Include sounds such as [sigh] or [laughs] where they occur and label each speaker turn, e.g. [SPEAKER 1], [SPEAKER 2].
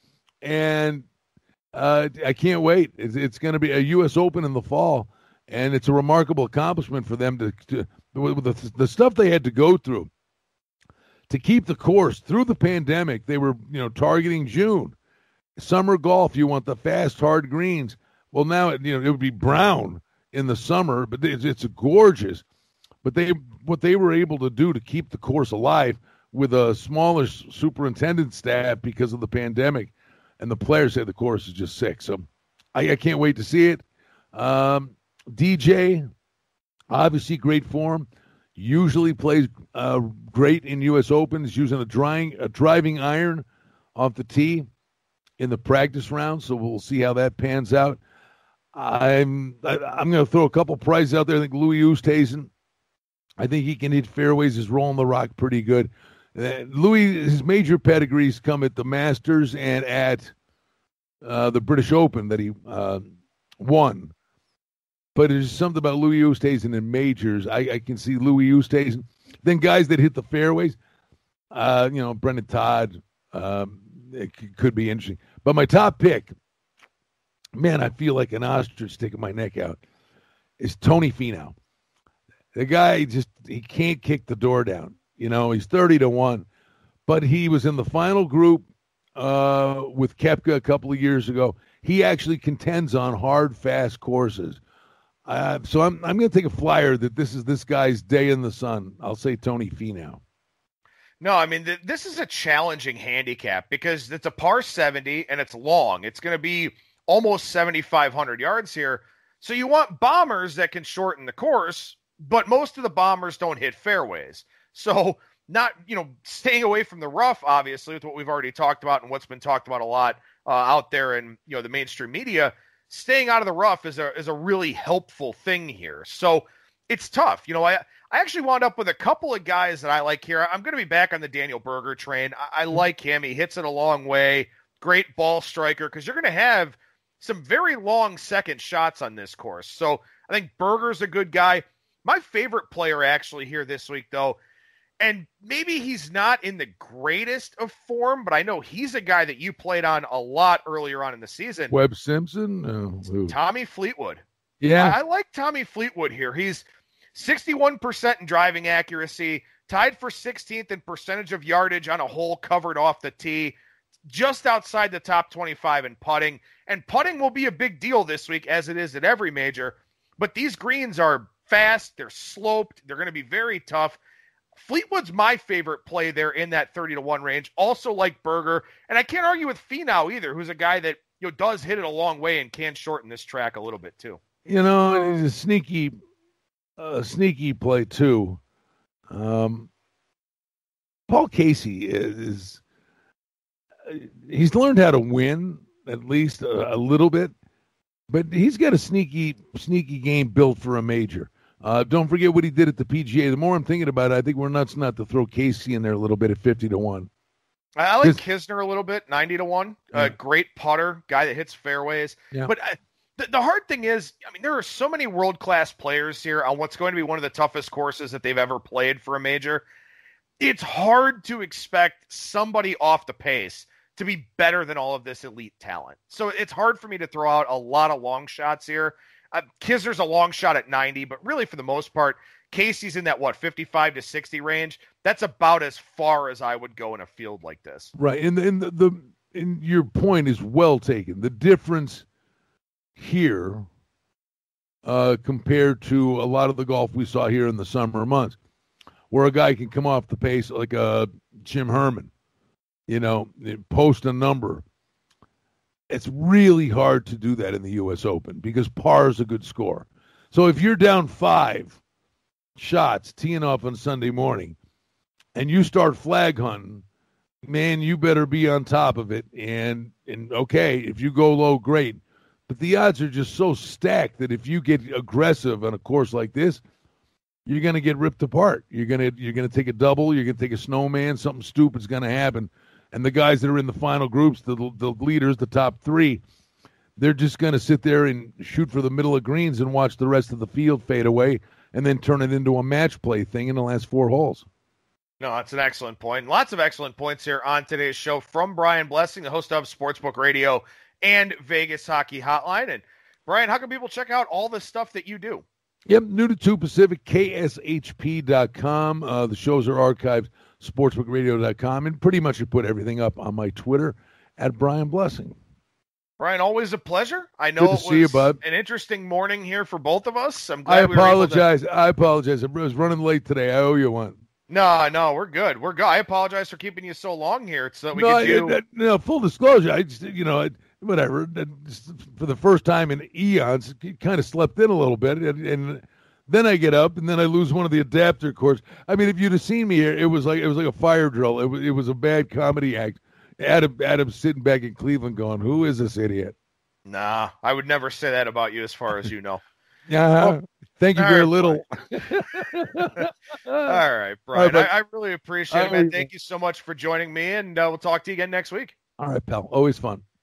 [SPEAKER 1] and uh, I can't wait. It's, it's going to be a U.S. Open in the fall and it's a remarkable accomplishment for them to, to the, the stuff they had to go through to keep the course through the pandemic. They were, you know, targeting June. Summer golf, you want the fast, hard greens. Well, now it, you know it would be brown in the summer, but it's, it's gorgeous. But they what they were able to do to keep the course alive with a smaller superintendent staff because of the pandemic, and the players say the course is just sick. So I, I can't wait to see it. Um, DJ, obviously great form. Usually plays uh, great in U.S. Opens, using a drying a driving iron off the tee in the practice round. So we'll see how that pans out. I'm I, am i am going to throw a couple prizes out there. I think Louis Oosthuizen. I think he can hit fairways. Is rolling the rock pretty good. Uh, Louis, his major pedigrees come at the Masters and at uh, the British Open that he uh, won. But there's something about Louis Oosthuizen in majors. I, I can see Louis Oosthuizen. Then guys that hit the fairways, uh, you know, Brendon Todd, um, it could be interesting. But my top pick, man, I feel like an ostrich sticking my neck out. is Tony Finau. The guy just he can't kick the door down. You know, he's 30 to 1, but he was in the final group uh, with Koepka a couple of years ago. He actually contends on hard, fast courses. Uh, so I'm I'm going to take a flyer that this is this guy's day in the sun. I'll say Tony Finau.
[SPEAKER 2] No, I mean th- this is a challenging handicap because it's a par 70 and it's long. It's going to be almost 7500 yards here. So you want bombers that can shorten the course, but most of the bombers don't hit fairways. So not, you know, staying away from the rough obviously with what we've already talked about and what's been talked about a lot uh, out there in, you know, the mainstream media, staying out of the rough is a is a really helpful thing here. So it's tough. You know, I I actually wound up with a couple of guys that I like here. I'm going to be back on the Daniel Berger train. I, I mm-hmm. like him. He hits it a long way. Great ball striker because you're going to have some very long second shots on this course. So I think Berger's a good guy. My favorite player actually here this week, though, and maybe he's not in the greatest of form, but I know he's a guy that you played on a lot earlier on in the season.
[SPEAKER 1] Webb Simpson, uh,
[SPEAKER 2] Tommy Fleetwood.
[SPEAKER 1] Yeah,
[SPEAKER 2] I, I like Tommy Fleetwood here. He's 61% in driving accuracy, tied for 16th in percentage of yardage on a hole covered off the tee, just outside the top 25 in putting. And putting will be a big deal this week, as it is at every major. But these greens are fast, they're sloped, they're going to be very tough. Fleetwood's my favorite play there in that 30 to 1 range. Also like Berger. And I can't argue with Finau either, who's a guy that you know does hit it a long way and can shorten this track a little bit too.
[SPEAKER 1] You know, it's a sneaky a sneaky play too. Um, Paul Casey is he's learned how to win at least a, a, little bit, but he's got a sneaky sneaky game built for a major. Uh, don't forget what he did at the PGA. The more I'm thinking about it, I think we're nuts not to throw Casey in there a little bit at fifty to one.
[SPEAKER 2] I like Kisner a little bit, ninety to one. A yeah. great putter, guy that hits fairways. Yeah. But I, the, the hard thing is, I mean, there are so many world class players here on what's going to be one of the toughest courses that they've ever played for a major. It's hard to expect somebody off the pace to be better than all of this elite talent. So it's hard for me to throw out a lot of long shots here. Uh, a long shot at 90, but really for the most part, Casey's in that what 55 to 60 range. That's about as far as I would go in a field like this.
[SPEAKER 1] Right, and and the, the and your point is well taken. The difference here uh, compared to a lot of the golf we saw here in the summer months, where a guy can come off the pace like a uh, Jim Herman, you know, post a number. It's really hard to do that in the U.S. Open because par is a good score. So if you're down five shots teeing off on Sunday morning, and you start flag hunting, man, you better be on top of it. And and okay, if you go low, great. But the odds are just so stacked that if you get aggressive on a course like this, you're going to get ripped apart. You're going to you're going to take a double. You're going to take a snowman. Something stupid's going to happen. And the guys that are in the final groups, the the leaders, the top three, they're just going to sit there and shoot for the middle of greens and watch the rest of the field fade away, and then turn it into a match play thing in the last four holes.
[SPEAKER 2] No, that's an excellent point. Lots of excellent points here on today's show from Brian Blessing, the host of Sportsbook Radio and Vegas Hockey Hotline. And Brian, how can people check out all the stuff that you do?
[SPEAKER 1] Yep, new to 2 Pacific, KSHP.com. Uh, the shows are archived, sportsbookradio.com, and pretty much I put everything up on my Twitter at Brian Blessing.
[SPEAKER 2] Brian, always a pleasure. I know
[SPEAKER 1] Good to see you, bud.
[SPEAKER 2] an interesting morning here for both of us. I'm glad
[SPEAKER 1] I apologize. We to... I apologize. I was running late today. I owe you one.
[SPEAKER 2] No, no, we're good. We're good. I apologize for keeping you so long here so that we no, can
[SPEAKER 1] do. No, full disclosure. I just, you know, whatever. For the first time in eons, kind of slept in a little bit, and, and, then I get up, and then I lose one of the adapter cords. I mean, if you'd have seen me here, it was like it was like a fire drill. It was it was a bad comedy act. Adam Adam sitting back in Cleveland, going, "Who is this idiot?"
[SPEAKER 2] Nah, I would never say that about you, as far as you know. [laughs]
[SPEAKER 1] yeah. Oh, thank you very right, little. [laughs]
[SPEAKER 2] All right, Brian. I, I, really appreciate it, man. Thank you so much for joining me, and uh, we'll talk to you again next week.
[SPEAKER 1] All right, pal. Always fun.